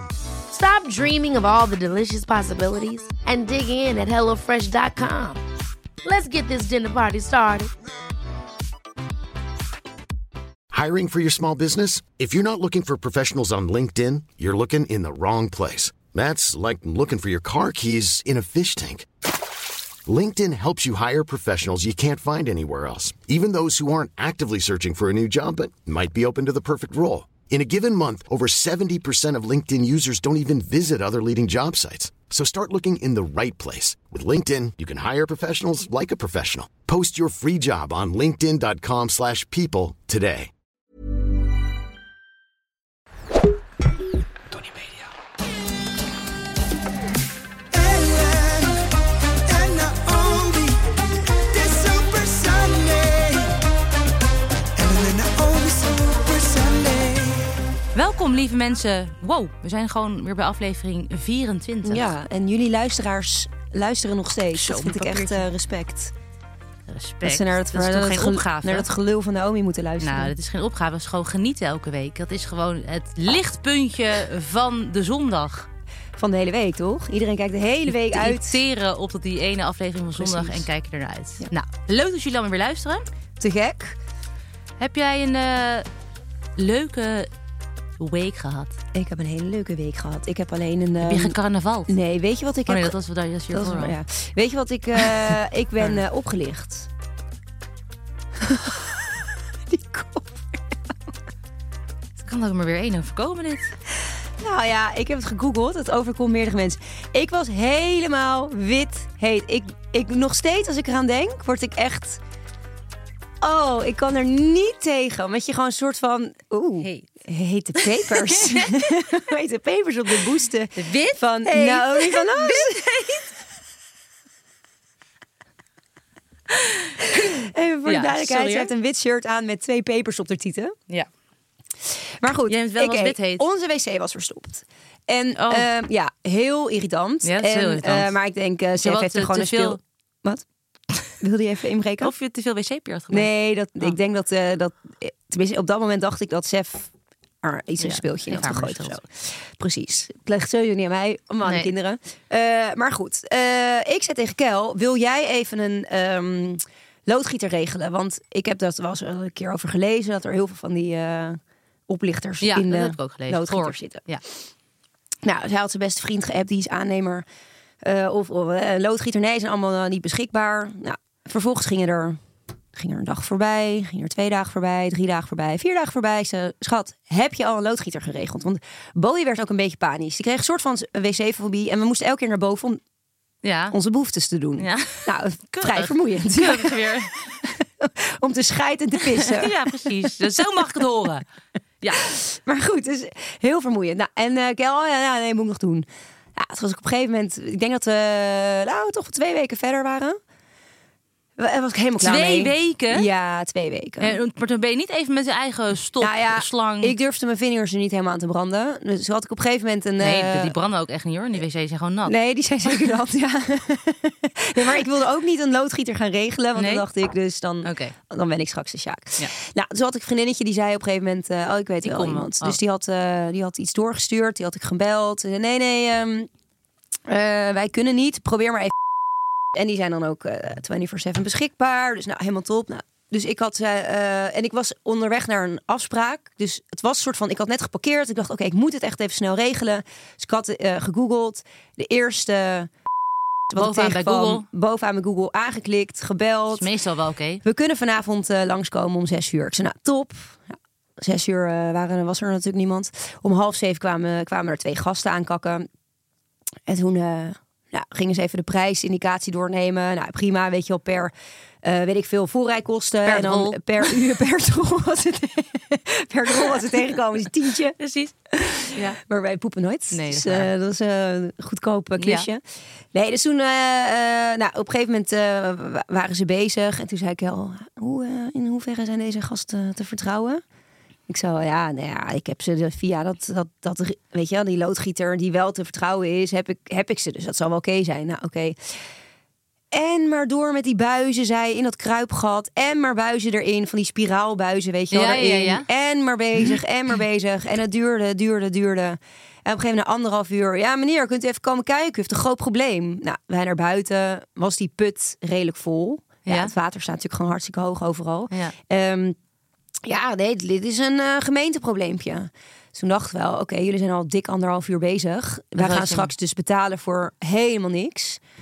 Stop dreaming of all the delicious possibilities and dig in at HelloFresh.com. Let's get this dinner party started. Hiring for your small business? If you're not looking for professionals on LinkedIn, you're looking in the wrong place. That's like looking for your car keys in a fish tank. LinkedIn helps you hire professionals you can't find anywhere else, even those who aren't actively searching for a new job but might be open to the perfect role. In a given month, over 70% of LinkedIn users don't even visit other leading job sites. So start looking in the right place. With LinkedIn, you can hire professionals like a professional. Post your free job on linkedin.com/people slash people today. and the only this Super Sunday. Ellen en Naomi Super Sunday. Welkom, lieve mensen. Wow, we zijn gewoon weer bij aflevering 24. Ja, en jullie luisteraars luisteren nog steeds. Zo, dat vind ik mijn echt papiertje. eh, respect. Respect. Dat ze naar dat, dat is naar toch dat geen gel- opgave? naar dat gelul van Naomi moeten luisteren. nou, dat is geen opgave. Dat is gewoon genieten elke week. Dat is gewoon het lichtpuntje van de zondag. Van de hele week, toch? Iedereen kijkt de hele week uit. Irriteren op dat die ene aflevering van zondag Precies. en kijken ernaar uit. Ja. Nou, leuk dat jullie allemaal weer luisteren. Te gek. Heb jij een eh, leuke week gehad? Ik heb een hele leuke week gehad. Ik heb alleen een... heb je ehm, gecarnaval? Nee, weet je wat ik Oh nee, heb... dat was wel dat is dat hiervoor is- al. ja. Weet je wat ik... eh, ik ben eh, opgelicht. Die kop. Het kan ook maar weer één overkomen dit. Nou ja, ik heb het gegoogeld. Het overkomt meerdere mensen. Ik was helemaal wit heet. Ik, ik, nog steeds, als ik eraan denk, word ik echt... Oh, ik kan er niet tegen. Met je gewoon een soort van... Oeh, Heet. hete pepers. hete pepers op de boesten. Wit Van Naomi van Oost. Even voor Ja, de duidelijkheid, sorry, ze heeft hè? een wit shirt aan met twee pepers op de tieten. Ja. Maar goed, Jij bent wel ik- als wit heet. onze wc was verstopt. En Oh. ehm, ja, heel irritant. Ja, dat is heel En, irritant. eh, maar ik denk, eh Sef wat, heeft er eh, gewoon te een speel... veel- Wat? Wilde je even inbreken? Of je te veel wc-papier had gebruikt. Nee, dat, Oh. ik denk dat, eh, dat... eh, Tenminste, op dat moment dacht ik dat Sef er iets een Ja, speeltje in heeft had haar gegooid of zo. verstopt. Precies. Het ligt sowieso niet aan mij, maar aan Nee. de kinderen. Eh, maar goed, eh, ik zei tegen Kel, wil jij even een ehm, loodgieter regelen? Want ik heb dat wel eens een keer over gelezen, dat er heel veel van die... eh, oplichters Ja, in de dat heb ik ook gelezen. loodgieter Gehoord. zitten. Ja. Nou, zij had zijn beste vriend geappt, die is aannemer. eh, of of, eh, een loodgieter, nee, zijn allemaal eh, niet beschikbaar. Nou, vervolgens gingen er, ging er een dag voorbij, ging er twee dagen voorbij, drie dagen voorbij, vier dagen voorbij. Ze, schat, heb je al een loodgieter geregeld? Want Bowie werd ook een beetje panisch. Die kreeg een soort van wc-fobie en we moesten elke keer naar boven om Ja. onze behoeftes te doen. Ja. Nou, vrij Keurig. vermoeiend. Keurig weer. om te scheiden en te pissen. Ja, precies. Dus zo mag ik het horen. Ja, Maar goed, dus heel vermoeiend. Nou, en eh ik oh ja, ja, nee, moet ik nog doen. Ja, het was ik op een gegeven moment, ik denk dat we nou, toch twee weken verder waren. Wa- was ik helemaal klaar Twee mee. weken? Ja, twee weken. en, maar dan ben je niet even met je eigen stok, Nou ja, slang. Ik durfde mijn vingers er niet helemaal aan te branden. Dus had ik op een gegeven moment een... nee, eh, die branden ook echt niet hoor. En die wc's zijn gewoon nat. Nee, die zijn zeker nat, ja. nee, maar ik wilde ook niet een loodgieter gaan regelen. Want Nee? dan dacht ik, dus dan, Oké. dan ben ik straks de Sjaak. Ja. Nou, zo had ik een vriendinnetje die zei op een gegeven moment... eh, oh, ik weet Ik wel kom wel. iemand. Oh. Dus die had, eh, die had iets doorgestuurd. Die had ik gebeld. Ze zei, Nee, nee, ehm, eh, wij kunnen niet. Probeer maar even. En die zijn dan ook eh 24-7 beschikbaar. Dus nou, helemaal top. Nou, dus ik had, eh, eh, en ik was onderweg naar een afspraak. Dus het was een soort van, ik had net geparkeerd. Ik dacht, oké, ik moet het echt even snel regelen. Dus ik had eh, gegoogeld. De eerste wat ik Bovenaan bij tegenkwam, Google. Bovenaan bij Google aangeklikt, gebeld. Dat is meestal wel oké. We kunnen vanavond eh, langskomen om zes uur. Ik zei, nou, top. Ja, zes uur eh, waren, was er natuurlijk niemand. Om half zeven kwamen, kwamen er twee gasten aankakken. En toen, eh, Nou, gingen ze even de prijsindicatie doornemen. Nou, prima, weet je wel, per, eh, weet ik veel, voorrijkosten. en dan rol. per uur, per rol was het, per rol was het tegenkomen, is een tientje. Precies. Ja. Maar wij poepen nooit. Nee, dat is dus, eh, waar. dat is eh, een goedkoop eh, klusje. Nee, dus toen, eh, eh, nou, op een gegeven moment eh, wa- waren ze bezig. En toen zei ik al, hoe, eh, in hoeverre zijn deze gasten te vertrouwen? Ik zou, ja, nou ja, ik heb ze via dat, dat, dat, weet je wel, die loodgieter die wel te vertrouwen is, heb ik, heb ik ze. Dus dat zal wel oké zijn. Nou, oké. En maar door met die buizen, zei in dat kruipgat. En maar buizen erin, van die spiraalbuizen, weet je wel, Ja, ja, erin. ja. En maar bezig, en maar bezig. En het duurde, duurde, duurde. En op een gegeven moment na anderhalf uur. Ja, meneer, kunt u even komen kijken? U heeft een groot probleem. Nou, wij naar buiten. Was die put redelijk vol. Ja, Ja. Het water staat natuurlijk gewoon hartstikke hoog overal. Ja. Ehm, ja, nee, dit is een eh, gemeenteprobleempje. Dus toen dachten we wel, oké, jullie zijn al dik anderhalf uur bezig. Wij gaat gaan je straks dus betalen voor helemaal niks.